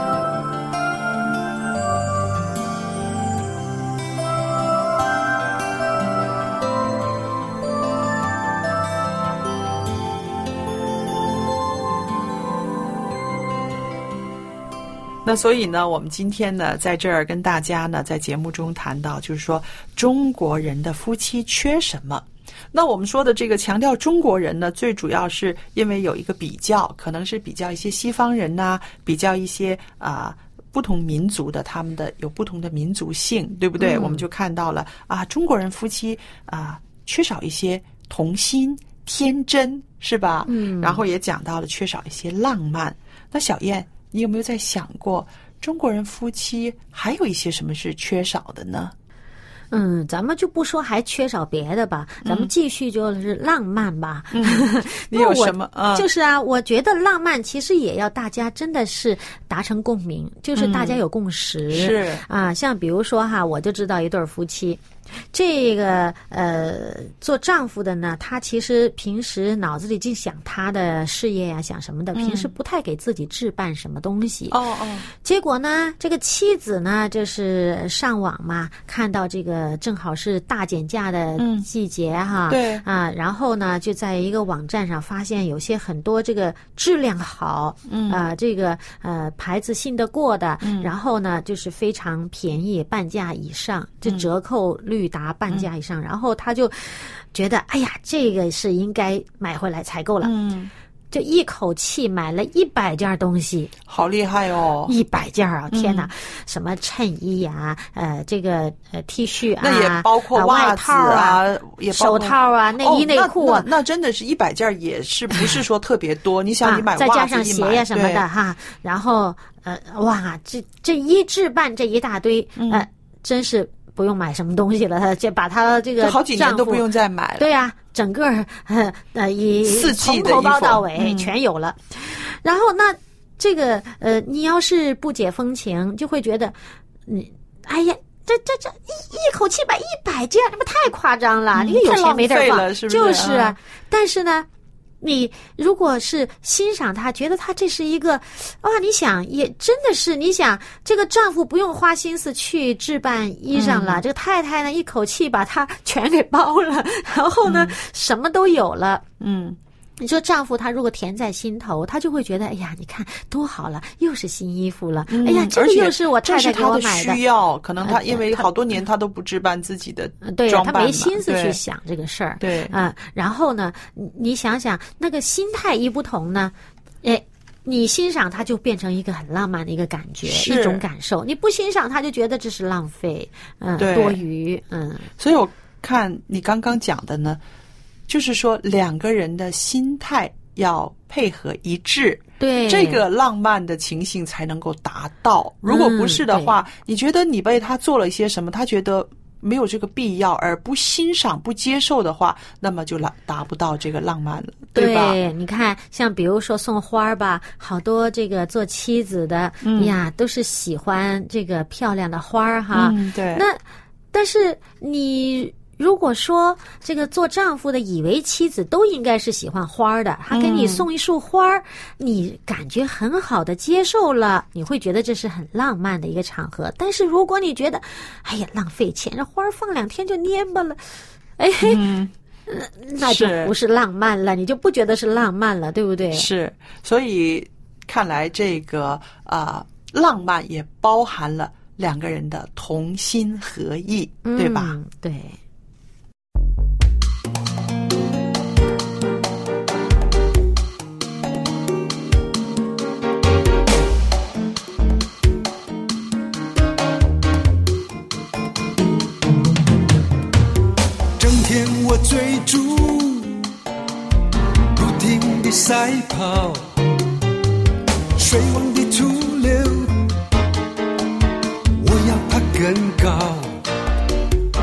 那所以呢，我们今天呢，在这儿跟大家呢，在节目中谈到，就是说中国人的夫妻缺什么。那我们说的这个强调中国人呢，最主要是因为有一个比较，可能是比较一些西方人呐、比较一些啊、不同民族的，他们的有不同的民族性，对不嗯对？我们就看到了啊，中国人夫妻啊缺少一些童心、天真，是吧？嗯，然后也讲到了缺少一些浪漫。那小燕，你有没有在想过，中国人夫妻还有一些什么是缺少的呢？嗯，咱们就不说还缺少别的吧，嗯咱们继续就是浪漫吧。你那有我什么啊？就是啊，我觉得浪漫其实也要大家真的是达成共鸣，就是大家有共识。嗯是啊，像比如说哈，我就知道一对儿夫妻。这个呃，做丈夫的呢，他其实平时脑子里净想他的事业呀、想什么的，平时不太给自己置办什么东西。哦哦，结果呢，这个妻子呢，就是上网嘛，看到这个正好是大减价的季节哈，对啊，然后呢，就在一个网站上发现有些很多这个质量好，嗯啊、这个呃牌子信得过的，嗯然后呢就是非常便宜，半价以上，这嗯折扣率达半价以上，然后他就觉得哎呀，这个是应该买回来采购了，嗯，就一口气买了一百件儿东西。好厉害哦！嗯一百件儿啊！天哪，什么衬衣呀、呃，这个呃 T 恤啊，那也包括啊袜外子套啊，也包括手套啊，内衣内裤哦啊。那那那真的是一百件儿也是不是说特别多？你想你买啊，再袜加子上一鞋买呀什么对的哈，然后呃，哇，这这一置办这一大堆，嗯呃，真是不用买什么东西了， 他这把他这这个好几年丈都不夫用再买了。对啊，整个儿呃呃一四季从的头衣包到服尾、嗯全有了。然后那这个呃，你要是不解风情，就会觉得你哎呀。这这这一一口气买一百件，这不太夸张了！你有嗯太浪钱没地儿费放，了是不嗯就是是啊。但是呢，你如果是欣赏他，觉得他这是一个，哇，你想也真的是，你想这个丈夫不用花心思去置办衣裳嗯了，这个太太呢一口气把他 全给包了，然后呢、什么都有了。嗯，你说丈夫他如果甜在心头，他就会觉得，哎呀，你看多好了，又是新衣服了，哎呀，嗯这而个且又是我这太太是给他我的买需要，可能呃他因为他好多年他都不置办自己的呃对呀、装他扮没嘛心思去对想这个事儿。对啊、然后呢，你你想想那个心态一不同呢，哎。你欣赏它，就变成一个很浪漫的一个感觉，是一种感受；你不欣赏它，就觉得这是浪费，嗯，对多余，嗯，所以我看你刚刚讲的呢，就是说两个人的心态要配合一致，对，嗯这个浪漫的情形才能够达到。如果不是的话，你觉得你为他做了一些什么，他觉得没有这个必要，而不欣赏、不接受的话，那么就达达不到这个浪漫了，吧？你看，像比如说送花儿吧，好多这个做妻子的、嗯哎呀，都是喜欢这个漂亮的花儿哈。嗯，对。那但是你如果说这个做丈夫的以为妻子都应该是喜欢花儿的，他给你送一束花儿，你感觉很好的接受了，你会觉得这是很浪漫的一个场合。但是如果你觉得，哎呀，浪费钱，这花儿放两天就蔫巴了，哎嘿。嗯呃那就是不是浪漫了，你就不觉得是浪漫了，对不对？是，所以看来这个啊、呃浪漫也包含了两个人的同心合意，对吧？嗯？对。整天我追逐，不停地赛跑，水往的出流，我要爬更高，